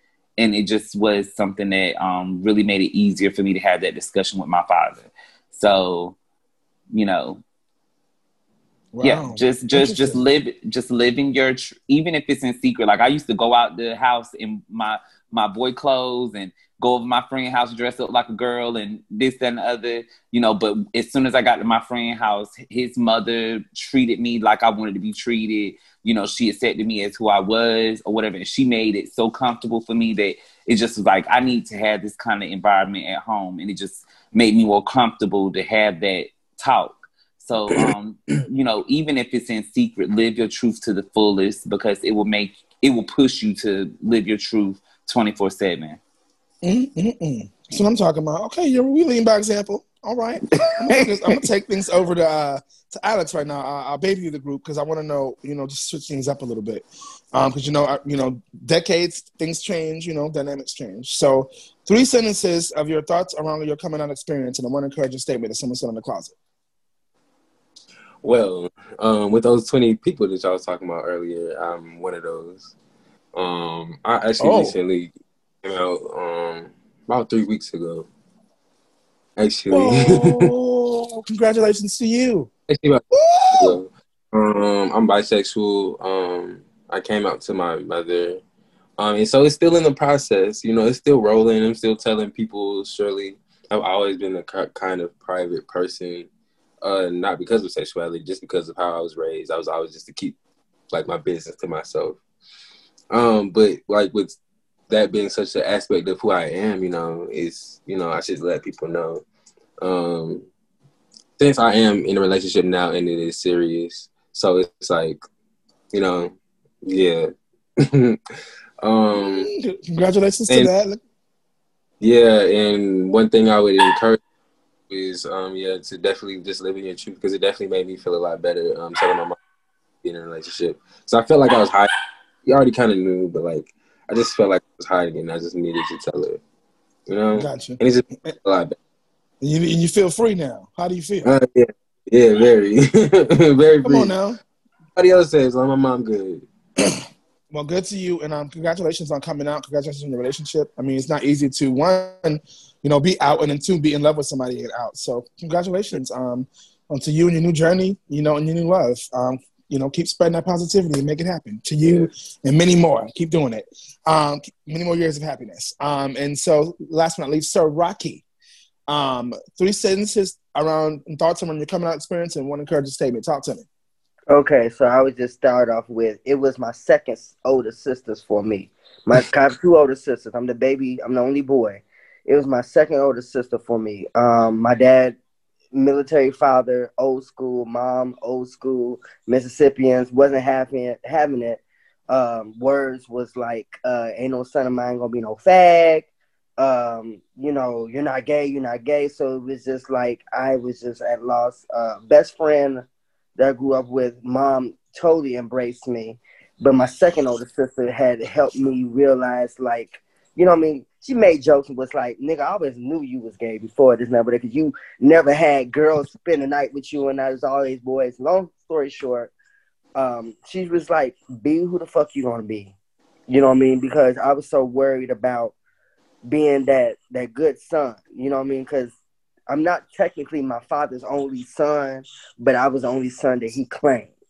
and it just was something that um, really made it easier for me to have that discussion with my father. So, you know, wow. yeah, just just just live just living your tr- even if it's in secret. Like I used to go out the house in my my boy clothes and go over my friend house dress up like a girl and this that, and the other you know but as soon as i got to my friend house his mother treated me like i wanted to be treated you know, she accepted me as who I was or whatever. And she made it so comfortable for me that it just was like, I need to have this kind of environment at home. And it just made me more comfortable to have that talk. So, um, you know, even if it's in secret, live your truth to the fullest because it will make, it will push you to live your truth 24 7. So I'm talking about. Okay, you're really by example. All right, I'm gonna, I'm gonna take things over to uh, to Alex right now. Uh, I'll baby the group because I want to know, you know, just switch things up a little bit. Because um, you know, I, you know, decades things change, you know, dynamics change. So, three sentences of your thoughts around your coming out experience, and a one encouraging statement that someone said in the closet. Well, um, with those twenty people that y'all was talking about earlier, I'm one of those. Um, I actually oh. recently came out um, about three weeks ago actually. Oh, congratulations to you. um, I'm bisexual. Um, I came out to my mother. Um, and so it's still in the process. You know, it's still rolling. I'm still telling people. Surely, I've always been a kind of private person. Uh, not because of sexuality, just because of how I was raised. I was always just to keep like my business to myself. Um, but like with that being such an aspect of who I am, you know, is you know I should let people know. Um, since I am in a relationship now and it is serious, so it's like, you know, yeah. um, Congratulations and, to that. Yeah, and one thing I would encourage is um yeah to definitely just live in your truth because it definitely made me feel a lot better um telling my mom being in a relationship. So I felt like I was hiding. You already kind of knew, but like I just felt like I was hiding, and I just needed to tell her. You know, gotcha. And it's just a lot better. And you, you feel free now. How do you feel? Uh, yeah, yeah, very, very. Come free. on now. Everybody else says, "Oh, my mom good." well, good to you, and um, congratulations on coming out. Congratulations on your relationship. I mean, it's not easy to one, you know, be out, and then two, be in love with somebody and out. So, congratulations, um, onto you and your new journey, you know, and your new love. Um, you know, keep spreading that positivity and make it happen to you and many more. Keep doing it. Um, many more years of happiness. Um, and so, last but not least, Sir Rocky. Um, three sentences around thoughts around your coming out experience and one encouraging statement. Talk to me. Okay, so I would just start off with it was my second older sisters for me. My I have two older sisters. I'm the baby. I'm the only boy. It was my second older sister for me. Um, my dad military father, old school, mom, old school, Mississippians, wasn't having having it. Um, words was like, uh, ain't no son of mine gonna be no fag. Um, you know, you're not gay, you're not gay. So it was just like I was just at loss. Uh, best friend that I grew up with, mom totally embraced me. But my second older sister had helped me realize like, you know what I mean? she made jokes and was like, "Nigga, I always knew you was gay before this number because you never had girls spend the night with you, and I was always boys." Long story short, um, she was like, "Be who the fuck you gonna be," you know what I mean? Because I was so worried about being that that good son, you know what I mean? Because I'm not technically my father's only son, but I was the only son that he claimed,